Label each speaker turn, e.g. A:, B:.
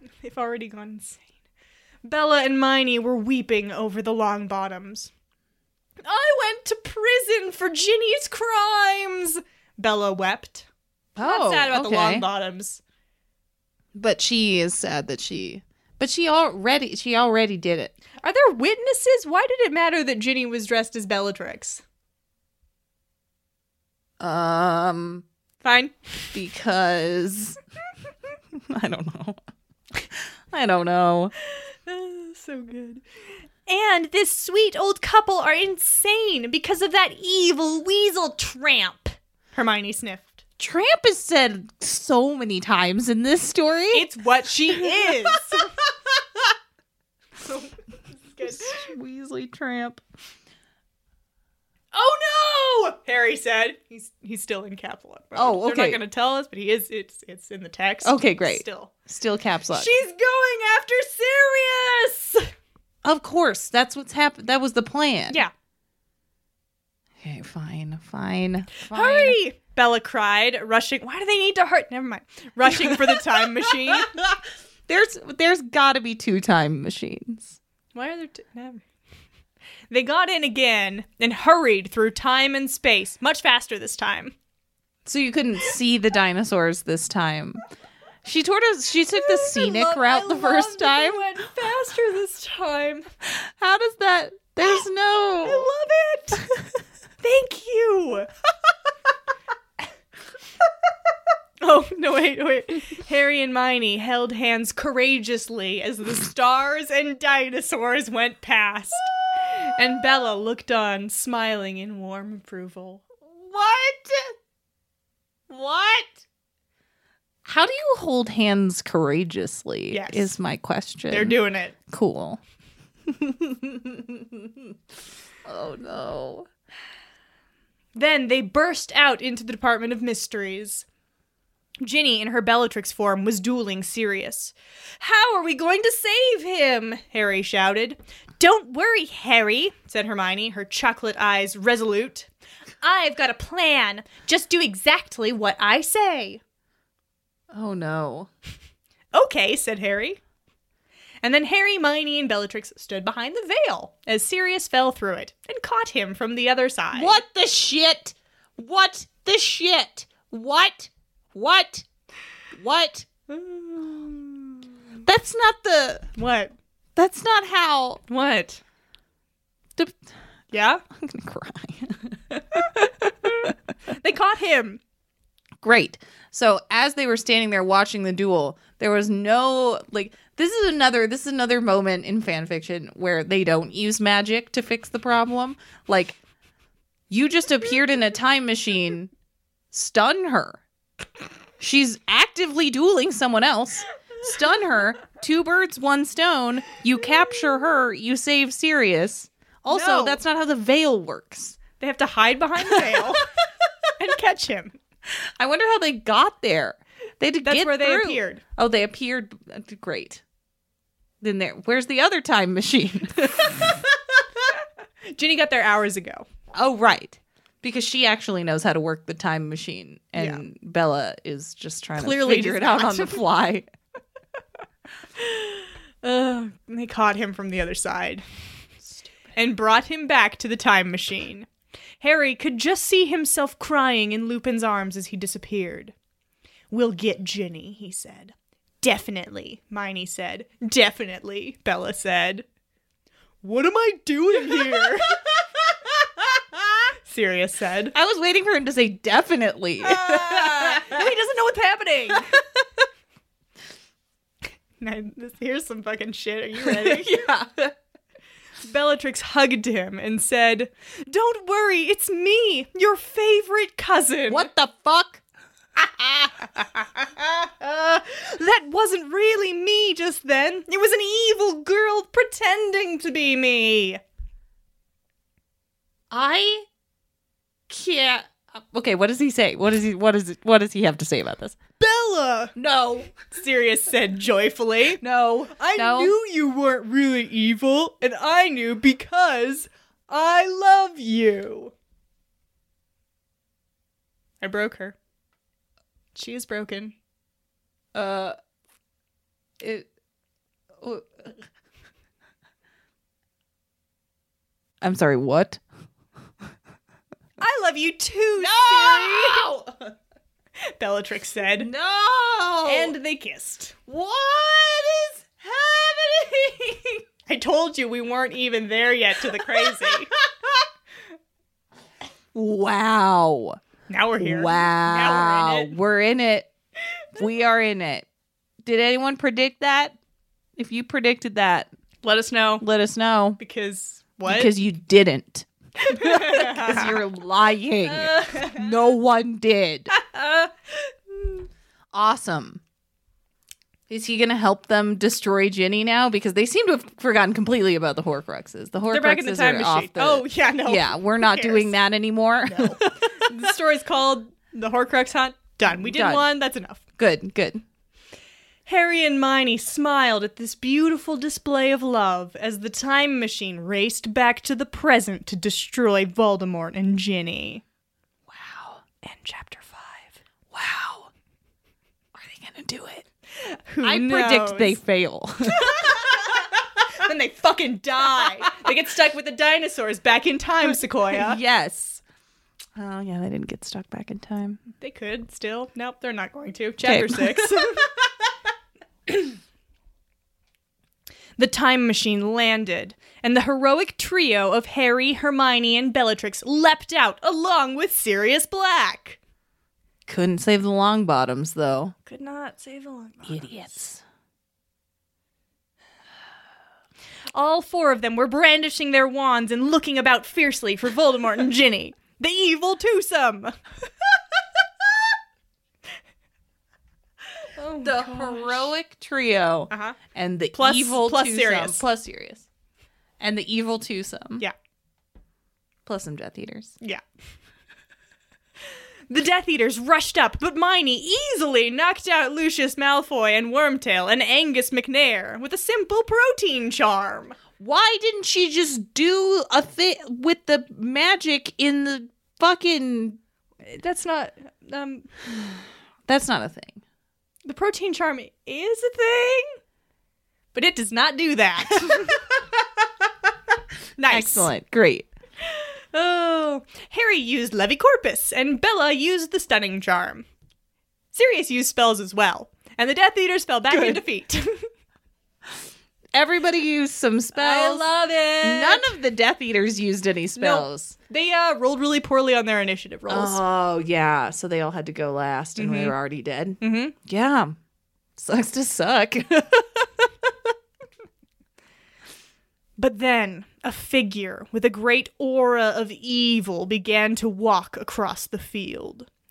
A: They've already gone insane. Bella and Miney were weeping over the long bottoms. I went to prison for Ginny's crimes. Bella wept. Not sad about the long bottoms.
B: Oh, But she is sad that she. But she already she already did it.
A: Are there witnesses? Why did it matter that Ginny was dressed as Bellatrix?
B: Um,
A: Fine.
B: because I don't know. I don't know.
A: so good. And this sweet old couple are insane because of that evil weasel tramp. Hermione sniffed.
B: Tramp is said so many times in this story.
A: It's what she is.
B: Weasley Tramp.
A: oh no! Harry said. He's he's still in cap lock. mode.
B: Oh,
A: They're
B: okay.
A: not going to tell us, but he is. It's it's in the text.
B: Okay, great.
A: Still,
B: Still caps lock.
A: she's going after Sirius.
B: of course, that's what's happened. That was the plan.
A: Yeah.
B: Okay, fine, fine. fine.
A: Hurry! Bella cried, rushing. Why do they need to hurt? Never mind. Rushing for the time machine.
B: There's there's got to be two time machines.
A: Why are there two? Never. They got in again and hurried through time and space, much faster this time.
B: So you couldn't see the dinosaurs this time. She sort of she took the scenic route the first time.
A: went faster this time.
B: How does that? There's
A: I
B: no.
A: love it. Thank you. oh, no, wait, wait. Harry and Miney held hands courageously as the stars and dinosaurs went past. And Bella looked on, smiling in warm approval.
B: What? What? How do you hold hands courageously?
A: Yes.
B: Is my question.
A: They're doing it.
B: cool. oh no.
A: Then they burst out into the Department of Mysteries. Ginny, in her Bellatrix form, was dueling Sirius. How are we going to save him? Harry shouted. Don't worry, Harry, said Hermione, her chocolate eyes resolute. I've got a plan. Just do exactly what I say.
B: Oh no.
A: Okay, said Harry. And then Harry, Miney, and Bellatrix stood behind the veil as Sirius fell through it and caught him from the other side.
B: What the shit? What the shit? What? What? What? That's not the.
A: What?
B: That's not how.
A: What?
B: the-
A: Yeah?
B: I'm gonna cry.
A: They caught him.
B: Great. So as they were standing there watching the duel, there was no like. This is another. This is another moment in fan fiction where they don't use magic to fix the problem. Like, you just appeared in a time machine. Stun her. She's actively dueling someone else. Stun her. Two birds, one stone. You capture her. You save Sirius. Also,
A: No.
B: that's not how the veil works.
A: They have to hide behind the veil and catch him.
B: I wonder how they got there. They had to
A: That's
B: get
A: where they
B: through.
A: appeared.
B: Oh, they appeared. Great. Then there. Where's the other time machine?
A: Ginny got there hours ago.
B: oh, right. Because she actually knows how to work the time machine, and Bella is just trying
A: Clearly
B: to figure
A: does
B: it out
A: not.
B: on the fly.
A: Ugh, and they caught him from the other side and brought him back to the time machine. Harry could just see himself crying in Lupin's arms as he disappeared. We'll get Ginny, he said. Definitely, Miney said. Definitely, Bella said. What am I doing here? Sirius said.
B: I was waiting for him to say definitely.
A: no, he doesn't know what's happening. Now, this- here's some fucking shit. Are you ready?
B: yeah.
A: Bellatrix hugged him and said, Don't worry, it's me, your favorite cousin.
B: What the fuck?
A: Uh, That wasn't really me just then. It was an evil girl pretending to be me.
B: I can't. Okay, what does he say? What does he? What does it? What does he have to say about this?
A: Bella,
B: No,
A: Sirius said joyfully.
B: no,
A: I
B: no.
A: knew you weren't really evil, and I knew because I love you. I broke her. She is broken.
B: uh it uh, I'm sorry, what?
A: I love you too,
B: No!
A: Siri, Bellatrix said.
B: No!
A: And they kissed.
B: what is happening?
A: I told you we weren't even there yet to the crazy.
B: Wow.
A: now we're here. Now
B: Wow.
A: we're in it.
B: We're in it. We are in it. Did anyone predict that? If you predicted that,
A: Let us know
B: Let us know
A: because what?
B: because you didn't. Because you're lying. no one did. awesome. Is he going to help them destroy Ginny now? Because they seem to have forgotten completely about the Horcruxes. The Horcruxes
A: they're back in the time
B: are off
A: machine.
B: the.
A: oh yeah, no.
B: yeah, we're not
A: cares?
B: doing that anymore.
A: the story's called "The Horcrux Hunt." Done. We did
B: Done.
A: one. That's enough.
B: good, good.
A: Harry and Miney smiled at this beautiful display of love as the time machine raced back to the present to destroy Voldemort and Ginny.
B: Wow,
A: And chapter five.
B: wow. Are they going to do it?
A: Who
B: I predict they fail.
A: then they fucking die. they get stuck with the dinosaurs back in time, Sequoia.
B: yes. Oh, yeah, they didn't get stuck back in time.
A: They could still. Nope, they're not going to. Chapter six. the time machine landed, and the heroic trio of Harry, Hermione, and Bellatrix leapt out along with Sirius Black.
B: Couldn't save the long bottoms, though.
A: Could not save a long.
B: Idiots.
A: All four of them were brandishing their wands and looking about fiercely for Voldemort and Ginny, the evil twosome.
B: the heroic trio
A: Oh, Uh-huh.
B: and the
A: Plus-
B: evil
A: plus
B: twosome
A: Sirius.
B: plus serious and the evil twosome
A: Yeah.
B: plus some Death Eaters.
A: Yeah. The Death Eaters rushed up, but Miney easily knocked out Lucius Malfoy and Wormtail and Angus McNair with a simple protein charm.
B: Why didn't she just do a thing with the magic in the fucking?
A: That's not um
B: That's not a thing.
A: the protein charm is a thing, but it does not do that. nice.
B: Excellent, great.
A: Oh, Harry used Levy Corpus, and Bella used the Stunning Charm. Sirius used spells as well, and the Death Eaters fell back in defeat.
B: Everybody used some spells.
A: it.
B: None of the Death Eaters used any spells.
A: They uh, rolled really poorly on their initiative rolls.
B: Oh yeah, so they all had to go last, and
A: Mm-hmm.
B: we were already dead.
A: Mhm.
B: Yeah, sucks to suck.
A: But then, a figure with a great aura of evil began to walk across the field.